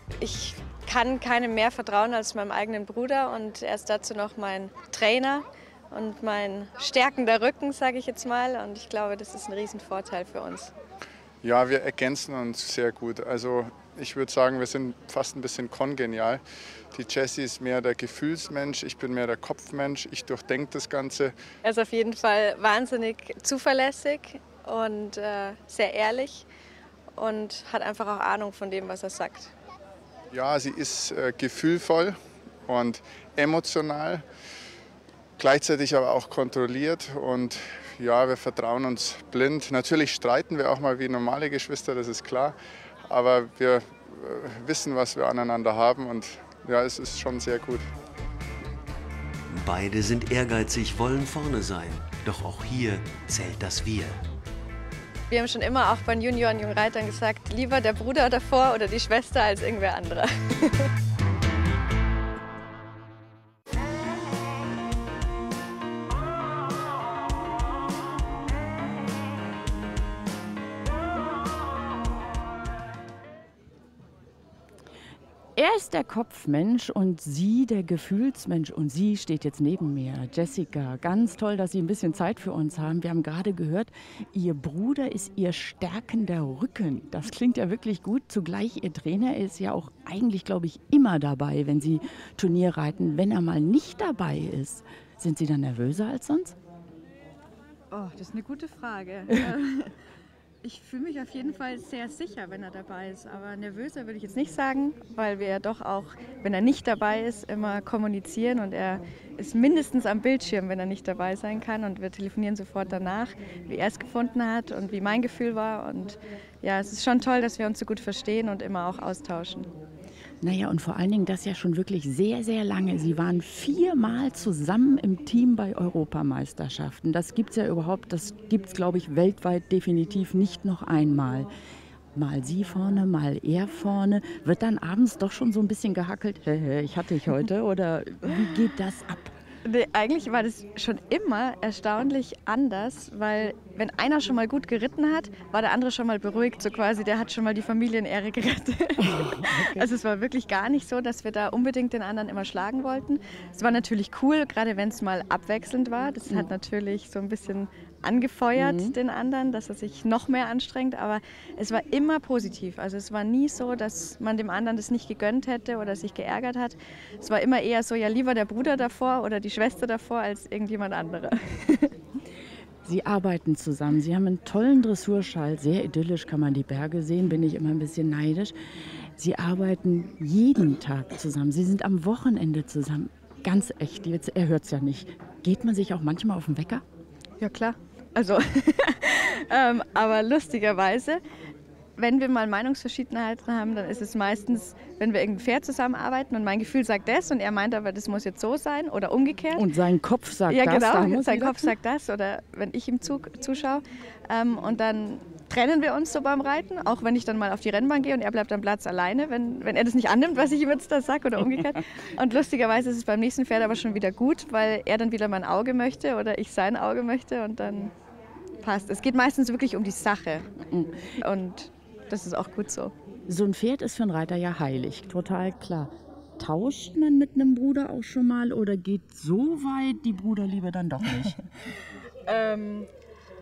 Ich kann keinem mehr vertrauen als meinem eigenen Bruder und er ist dazu noch mein Trainer und mein stärkender Rücken, sage ich jetzt mal. Und ich glaube, das ist ein Riesenvorteil für uns. Ja, wir ergänzen uns sehr gut. Also ich würde sagen, wir sind fast ein bisschen kongenial. Die Jessie ist mehr der Gefühlsmensch, ich bin mehr der Kopfmensch, ich durchdenke das Ganze. Er ist auf jeden Fall wahnsinnig zuverlässig und äh, sehr ehrlich und hat einfach auch Ahnung von dem, was er sagt. Ja, sie ist äh, gefühlvoll und emotional, gleichzeitig aber auch kontrolliert und ja, wir vertrauen uns blind. Natürlich streiten wir auch mal wie normale Geschwister, das ist klar, aber wir äh, wissen, was wir aneinander haben und ja, es ist schon sehr gut. Beide sind ehrgeizig, wollen vorne sein. Doch auch hier zählt das Wir. Wir haben schon immer auch bei den Junioren Jungreitern gesagt, lieber der Bruder davor oder die Schwester als irgendwer anderer. Er ist der Kopfmensch und sie der Gefühlsmensch und sie steht jetzt neben mir. Jessica, ganz toll, dass Sie ein bisschen Zeit für uns haben. Wir haben gerade gehört, Ihr Bruder ist Ihr stärkender Rücken. Das klingt ja wirklich gut. Zugleich Ihr Trainer ist ja auch eigentlich, glaube ich, immer dabei, wenn Sie Turnier reiten. Wenn er mal nicht dabei ist, sind Sie dann nervöser als sonst? Oh, das ist eine gute Frage. Ich fühle mich auf jeden Fall sehr sicher, wenn er dabei ist. Aber nervöser würde ich jetzt nicht sagen, weil wir ja doch auch, wenn er nicht dabei ist, immer kommunizieren und er ist mindestens am Bildschirm, wenn er nicht dabei sein kann. Und wir telefonieren sofort danach, wie er es gefunden hat und wie mein Gefühl war. Und ja, es ist schon toll, dass wir uns so gut verstehen und immer auch austauschen. Naja, und vor allen Dingen das ja schon wirklich sehr, sehr lange. Sie waren viermal zusammen im Team bei Europameisterschaften. Das gibt es ja überhaupt, das gibt es, glaube ich, weltweit definitiv nicht noch einmal. Mal sie vorne, mal er vorne. Wird dann abends doch schon so ein bisschen gehackelt? Ich hatte ich heute. Oder wie geht das ab? Nee, eigentlich war das schon immer erstaunlich anders, weil wenn einer schon mal gut geritten hat, war der andere schon mal beruhigt, so quasi, der hat schon mal die Familienehre gerettet. okay. Also es war wirklich gar nicht so, dass wir da unbedingt den anderen immer schlagen wollten. Es war natürlich cool, gerade wenn es mal abwechselnd war. Das hat natürlich so ein bisschen angefeuert, mhm. den anderen, dass er sich noch mehr anstrengt. Aber es war immer positiv. Also es war nie so, dass man dem anderen das nicht gegönnt hätte oder sich geärgert hat. Es war immer eher so, ja lieber der Bruder davor oder die Schwester davor als irgendjemand anderer. Sie arbeiten zusammen. Sie haben einen tollen Dressurschall. Sehr idyllisch kann man die Berge sehen, bin ich immer ein bisschen neidisch. Sie arbeiten jeden Tag zusammen. Sie sind am Wochenende zusammen. Ganz echt, jetzt, er hört es ja nicht. Geht man sich auch manchmal auf den Wecker? Ja, klar. Also, ähm, aber lustigerweise, wenn wir mal Meinungsverschiedenheiten haben, dann ist es meistens, wenn wir irgendein Pferd zusammenarbeiten und mein Gefühl sagt das und er meint aber, das muss jetzt so sein oder umgekehrt. Und sein Kopf sagt ja, das. Ja, genau, sein Kopf sagt das oder wenn ich ihm zu, zuschaue. Ähm, und dann trennen wir uns so beim Reiten, auch wenn ich dann mal auf die Rennbahn gehe und er bleibt am Platz alleine, wenn, wenn er das nicht annimmt, was ich ihm jetzt da sage oder umgekehrt. Und lustigerweise ist es beim nächsten Pferd aber schon wieder gut, weil er dann wieder mein Auge möchte oder ich sein Auge möchte und dann passt. Es geht meistens wirklich um die Sache. Und das ist auch gut so. So ein Pferd ist für einen Reiter ja heilig, total klar. Tauscht man mit einem Bruder auch schon mal oder geht so weit die Bruderliebe dann doch nicht? ähm,